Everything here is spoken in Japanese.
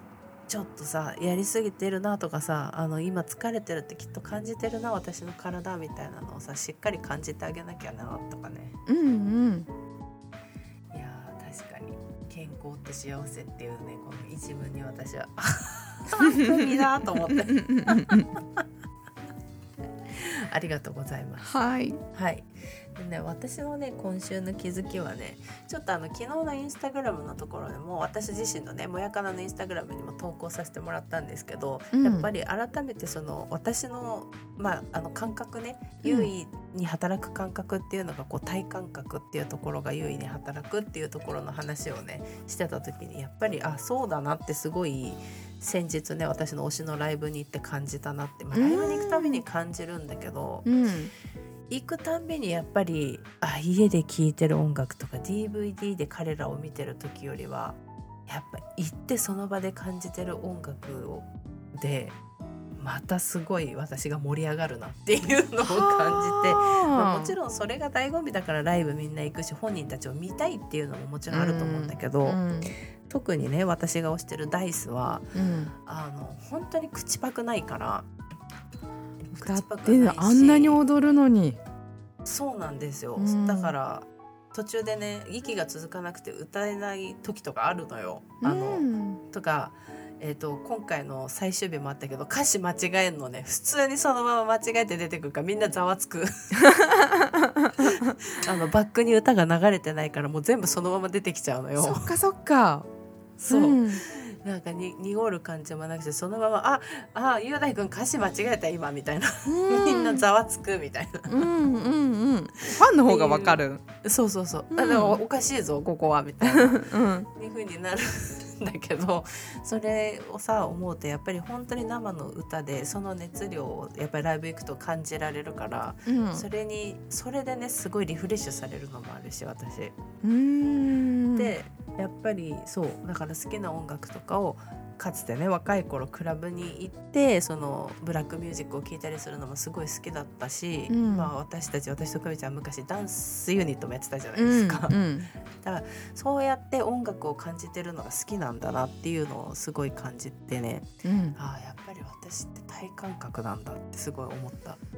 ちょっとさやりすぎてるなとかさあの今疲れてるってきっと感じてるな私の体みたいなのをさしっかり感じてあげなきゃなとかねうんうん、いやー確かに健康って幸せっていうねこの一文に私は 海だと思ってありがとうございます。はい、はい。でね、私のね、今週の気づきはね、ちょっとあの昨日のインスタグラムのところでも、私自身のね、もやかなのインスタグラムにも投稿させてもらったんですけど、うんやっぱり改めてその私のまああの感覚ね、優位に働く感覚っていうのがこう体感覚っていうところが優位に働くっていうところの話をね、してた時にやっぱりあそうだなってすごい。先日ね私の推しのライブに行って感じたなって、まあ、ライブに行くたびに感じるんだけど、うん、行くたんびにやっぱりあ家で聴いてる音楽とか DVD で彼らを見てる時よりはやっぱ行ってその場で感じてる音楽をでまたすごい私が盛り上がるなっていうのを感じて。まあもちろろんそれが醍醐味だからライブみんな行くし本人たちを見たいっていうのももちろんあると思うんだけど、うん、特にね私が推してるダイスはうん、あの本当に口パクないから歌っ口パクてないしあんなに踊るのに、そうなんですよ、うんだから途中でね息が続かなくて歌えない時とかあるのよ。あのうん、とか、えー、と今回の最終日もあったけど歌詞間違えんのね普通にそのまま間違えて出てくるからみんなざわつ くあのバックに歌が流れてないからもう全部そのまま出てきちゃうのそよ。っかそっか、そう、うん、なんかに濁る感じもなくてそのまま「ああ雄大君歌詞間違えた今」みたいなみんなざわつくみたいな。うんうんうん、ファンの方がわかる、そうそうそう、うんあでもおかしいぞここはみたいなっうん、ていう風になるんだけどそれをさ思うとやっぱり本当に生の歌でその熱量をやっぱりライブ行くと感じられるから、うん、それにそれでねすごいリフレッシュされるのもあるし私。うん、でやっぱりそうだから好きな音楽とかをかつてね若い頃クラブに行ってそのブラックミュージックを聴いたりするのもすごい好きだったし、うんまあ、私たち私と久美ちゃん昔ダンスユニットもやってたじゃないですか。うん、うん、そうやって音楽を感じてるのが好きなんだなっていうのをすごい感じてねうん、ああやっぱり私って体感覚なんだってすごい思った、